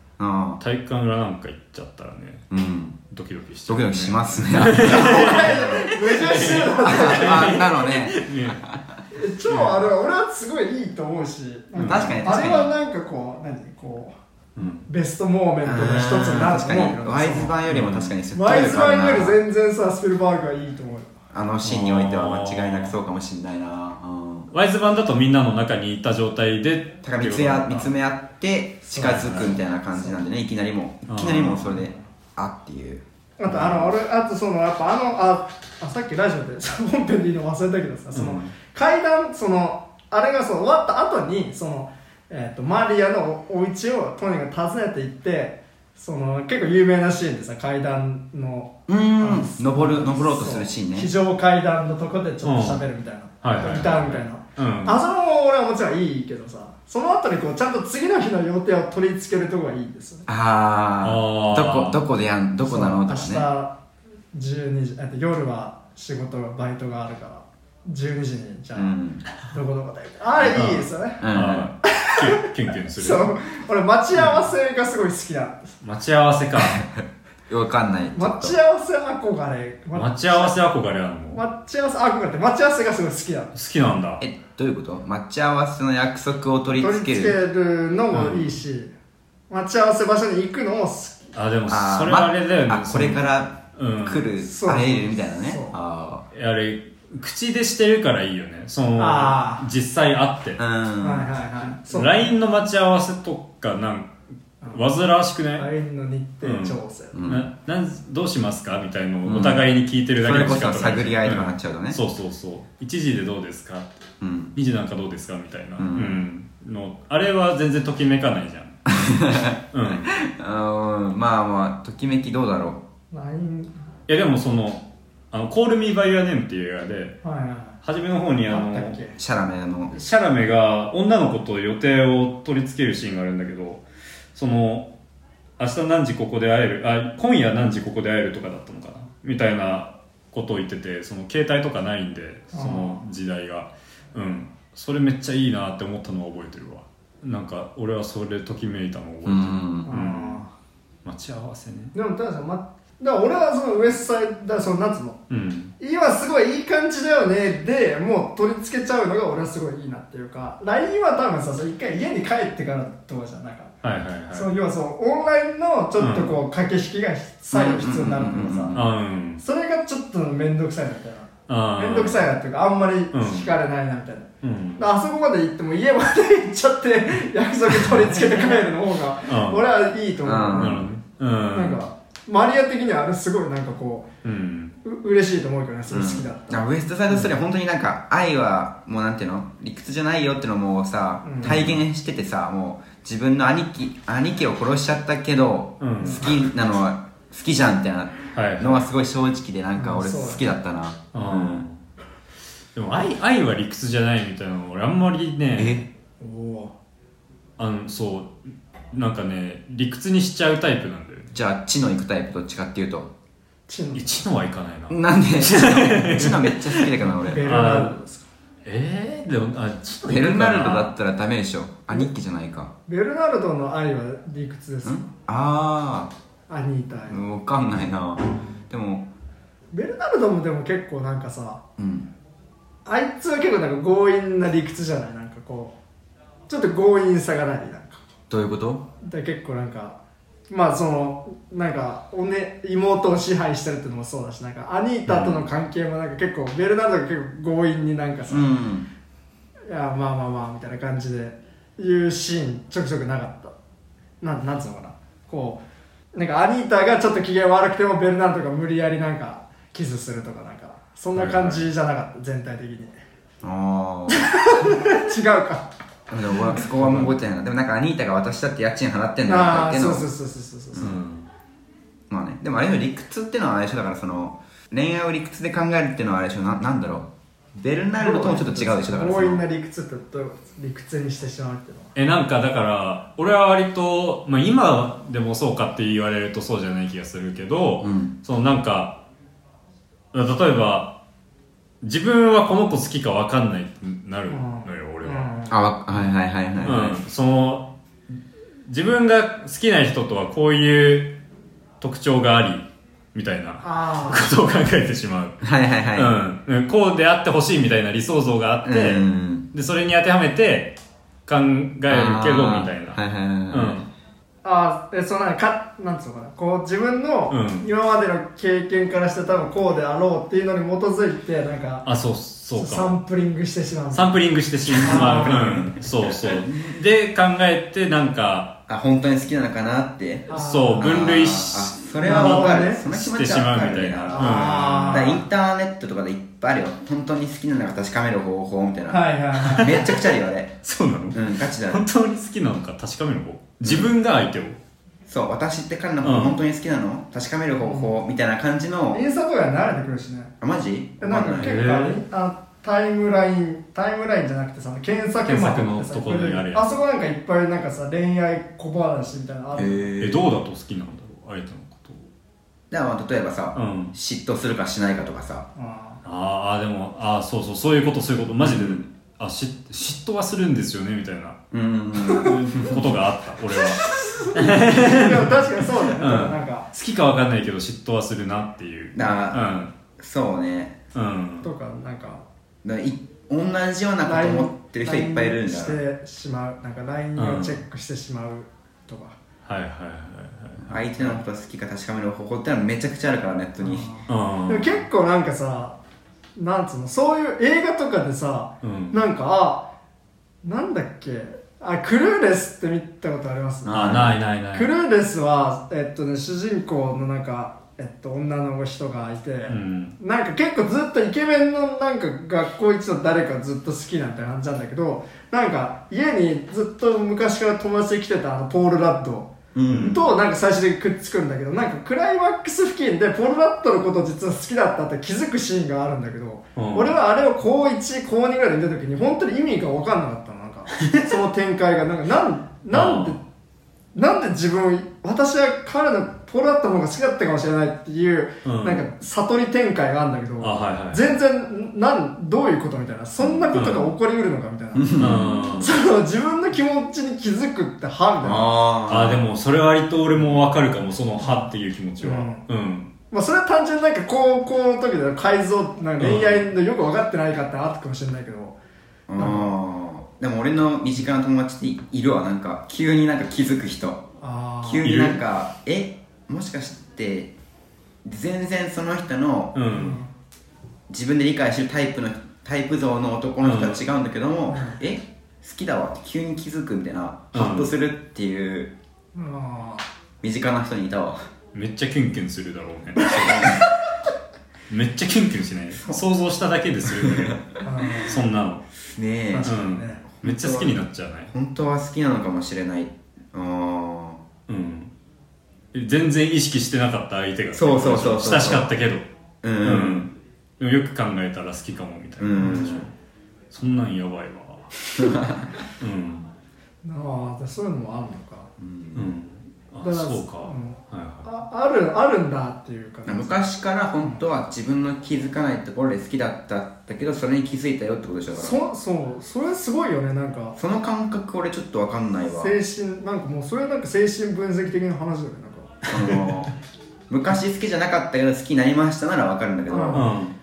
体育館裏なんか行っちゃったらね、うんドキドキしちゃドう、。キドキしますすねあ 矛盾してるななのねね超あれは俺はすごいいいと思うしん確かにあ確かれにはなんかこう何こうん。うベストモーメントの一つになる確とか思うよにワイズ版よりも確かにそ説のワイズ版よりな全然さスピルバーグはいいと思うよあのシーンにおいては間違いなくそうかもしんないなうんワイズ版だとみんなの中にいた状態で、だから見つや見つめ合って近づくみたいな感じなんでねいきなりもういきなりもうそれであっていうあとあの俺あとそのやっぱあのああさっきラジオで その本編でいいの忘れたけどさその、うん階段そのあれがその終わった後にそのえっ、とマリアのおお家をトニーが訪ねて行ってその結構有名なシーンでさ階段のうあのん登る登ろうとするシーンそう非ね常階段のとこでちょっと喋るみたいな、うんはいはいはいギターみたいな、うんあそこも俺はもちろんいいけどさその後にこうちゃんと次の日の予定を取り付けるとこがいいんですよねああーあどこどこでやんどこなのとかそうね明日12時あと夜は仕事バイトがあるから12時にじゃうあ、んどこどこだよあれいいですよね、うんあーキュンキュンキュンするそう俺待ち合わせがすごい好きなんです待ち合わせかわかんないちょっ待とち合わせ憧れ待ち合わせ憧れあるの好待ち合わせ憧れって待ち合わせがすごい好きなのきなんだえどういうこと待ち合わせの約束を取り取り付け付けるるのもいいし、待ち合わせ場所に行くのも好きあでもそあーれはあれだよねまあこれからうん来るそうあれみたいなねそうああれ口でしてるからいいよねそのあ実際会ってあうんはいはいはいそう LINE の待ち合わせとかなん煩わしくない、 LINE の日程調整、うんななんどうしますかみたいのうんをお互いに聞いてるだそけれのこ時間そとか探り合いとかなっちゃうとねそうそうそう1時でどうですかうん2時なんかどうですかみたいな、ううんのあれは全然ときめかないじゃんうんいうんまあまあときめきどうだろ LINE やでもその「あの Call Me By Your Name」っていう映画ではいはいは初めの方にいああのったっけうシャラメのシャラメが女の子と予定を取り付けるシーンがあるんだけどその明日何時ここで会えるあ今夜何時ここで会えるとかだったのかなみたいなことを言っててその携帯とかないんでその時代がうんそれめっちゃいいなって思ったのは覚えてるわなんか俺はそれときめいたのを覚えてうる、んあ待ち合わせねーでも確かに、ま、だから俺はそのウエストサイドだからその夏のうん今すごいいい感じだよねでもう取り付けちゃうのが俺はすごいいいなっていうか LINE は多分さそれ一回家に帰ってからとかじゃんなんかはいはいはいその要はそのオンラインのちょっとこう駆け引きが最後必要になるとかうんうんうんうんさあうんそれがちょっと面倒くさいなみたいなあ面倒くいさいなっていうかあんまり聞かれないなみたいな、うんあそこまで行っても家まで行っちゃって 約束取り付けて帰るの方があ俺はいいと思う、うんなるほどねうんなんかマリア的にはあれすごいなんかこうんうう嬉しいと思うけどねすごい好きだった、うんあウエストサイドストーリーは本当になんか愛はもうなんていうの理屈じゃないよってのもさうん体現しててさもう自分の兄貴兄貴を殺しちゃったけど、うん好きなのは好きじゃんってなはいはいのはすごい正直でなんか俺うんそうだね好きだったな、うんでも愛愛は理屈じゃないみたいなの俺あんまりねえおおあのそうなんかね理屈にしちゃうタイプなんだよねじゃあ知の行くタイプどっちかっていうとチン一のはいかないななんで 知の知のめっちゃ好きだけどな俺ベルナルドですかえー、でもあちょっとベルナルドだだったらダメでしょ兄貴じゃないかんベルナルドの愛は理屈ですあアニータあ愛分かんないなでもベルナルドもでも結構なんかさうんあいつは結構なんか強引な理屈じゃないなんかこうちょっと強引さがないなんかどういうことで結構なんかまあそのなんかお、ね、妹を支配してるってのもそうだしなんかアニータとの関係もなんか結構、ベルナルドが結構強引になんかさ、ういんやまあまあまあみたいな感じで言うシーンちょくちょくなかったなんなんつうのかなこうなんかアニータがちょっと機嫌悪くてもベルナルドが無理やりなんかキスするとかなんかそんな感じじゃなかった全体的に あ違うかあでも 俺そこはもう覚えてないなでもなんかアニータが私だって家賃払ってんだよとあか言あってそんうのそうそうそうそうそう、うんまあねでもあれの理屈っていうのはあれでしょだからその恋愛を理屈で考えるっていうのはあれでしょななんだろうベルナルドともちょっと違うでしょだからそ強引なの理屈ってどういうこと理屈にしてしまうっていうのはえなんかだから俺は割と、まあ、今でもそうかって言われるとそうじゃない気がするけど、うんそのなんか例えば自分はこの子好きか分かんないってなるのよ、俺は、うんあわはいはいはいはいはい、うん、その自分が好きな人とはこういう特徴がありみたいなあことを考えてしまう、はいはいはいうん、こうであってほしいみたいな理想像があって、うんでそれに当てはめて考えるけどあーみたいな、はいはいはいはいああえそのなんかなんつうのかなこう自分のうん今までの経験からして多分こうであろうっていうのに基づいてなんうかん、あそうそうサかンプリングしてしまうサンプリングしてしまあう、うん、そうそうで考えてなんかあ本当に好きなのかなってあーそう分類しあーあそれはわかなるるほそどのね気し持てちしはまわうかみるたいだな、かあらインターネットとかでいっぱいあるよ本当に好きなのが確かめる方法みたいな、はいはいはいめっちゃくちゃあるよあれうん、そうなのうんガチだよ本当に好きなのか確かめる方自分が相手をそう私って彼のことうん本当に好きなの、確かめる方法みたいな感じの、インスタとかに慣れてくるしねあマジでなんかわかんない結へ構ーあタイムラインタイムラインじゃなくてさ検索幕検索のところにあるやつあそこなんかいっぱいなんかさ恋愛小話みたいなのあへるえーどうだと好きなんだろう相手のことをだからまあ例えばさ、うん嫉妬するかしないかとかさああーあーでもあーそうそうそういうことそういうことマジで、あし嫉妬はするんですよねみたいなうんう んことがあった俺 はーでも確かにそうだよね、んなんか好きかわかんないけど嫉妬はするなっていうあそうねうんうんとかなんかだからい同じようなこと思ってる人いっぱいいるんだ LINE してしまうなんか LINE をチェックしてしまうとか、はいはいはいはい相手のこと好きか確かめる方法ってのはめちゃくちゃあるからネットうにんでも結構なんかさなんつうのそういう映画とかでさ、うんなんかあなんだっけあクルーレスって見たことありますあーないないないクルーレスは、えっとね、主人公のなんか、えっと、女の人がいて、うんなんか結構ずっとイケメンのなんか学校一の誰かずっと好きなんて感じなんだけどなんか家にずっと昔から友達で来てたあのポール・ラッドうんとなんか最終的にくっつくんだけどなんかクライマックス付近でポール・ラッドのこと実は好きだったって気づくシーンがあるんだけど、うん俺はあれを高1高2ぐらいで見た時に本当に意味が分かんなかったのなんか その展開がなんかなんなんでうんなんで自分私は彼のポール・ラッドの方が好きだったかもしれないっていう、うんなんか悟り展開があるんだけど、あはいはい全然なんどういうことみたいなそんなことが起こりうるのかみたいな、うんその自分の気持ちに気づくってはみたいなああーでもそれ割と俺もわかるかもその「は」っていう気持ちはうん、まあそれは単純になんか高校の時の改造なんか恋愛のよく分かってないかってあったかもしれないけど、あーでも俺の身近な友達っているわなんか急になんか気づく人あー急になんかえもしかして全然その人のうん自分で理解してるタイプのタイプ像の男の人は違うんだけども、んえ好きだわって急に気づくみたいなハうんッとするっていうまあ身近な人にいたわめっちゃキュンキュンするだろうねめっちゃキュンキュンしない想像しただけでするよねあそんなの、ねえ確うかにんね、めっちゃ好きになっちゃわない、本当は好きなのかもしれないあうん、全然意識してなかった相手がそうそうそうそう親しかったけど、ーううんでもよく考えたら好きかもみたいな、うんそんなんやばいわう んああそういうのもあるのかうんあだからそうか、うんはいはああるあるんだっていうか昔から本当は自分の気づかないところで好きだったんだけどそれに気づいたよってことでしょだからそそうそれすごいよねなんかその感覚俺ちょっとわかんないわ精神なんかもうそれはなんか精神分析的な話だよねなんかその昔好きじゃなかったけど好きになりましたならわかるんだけど、うんいうん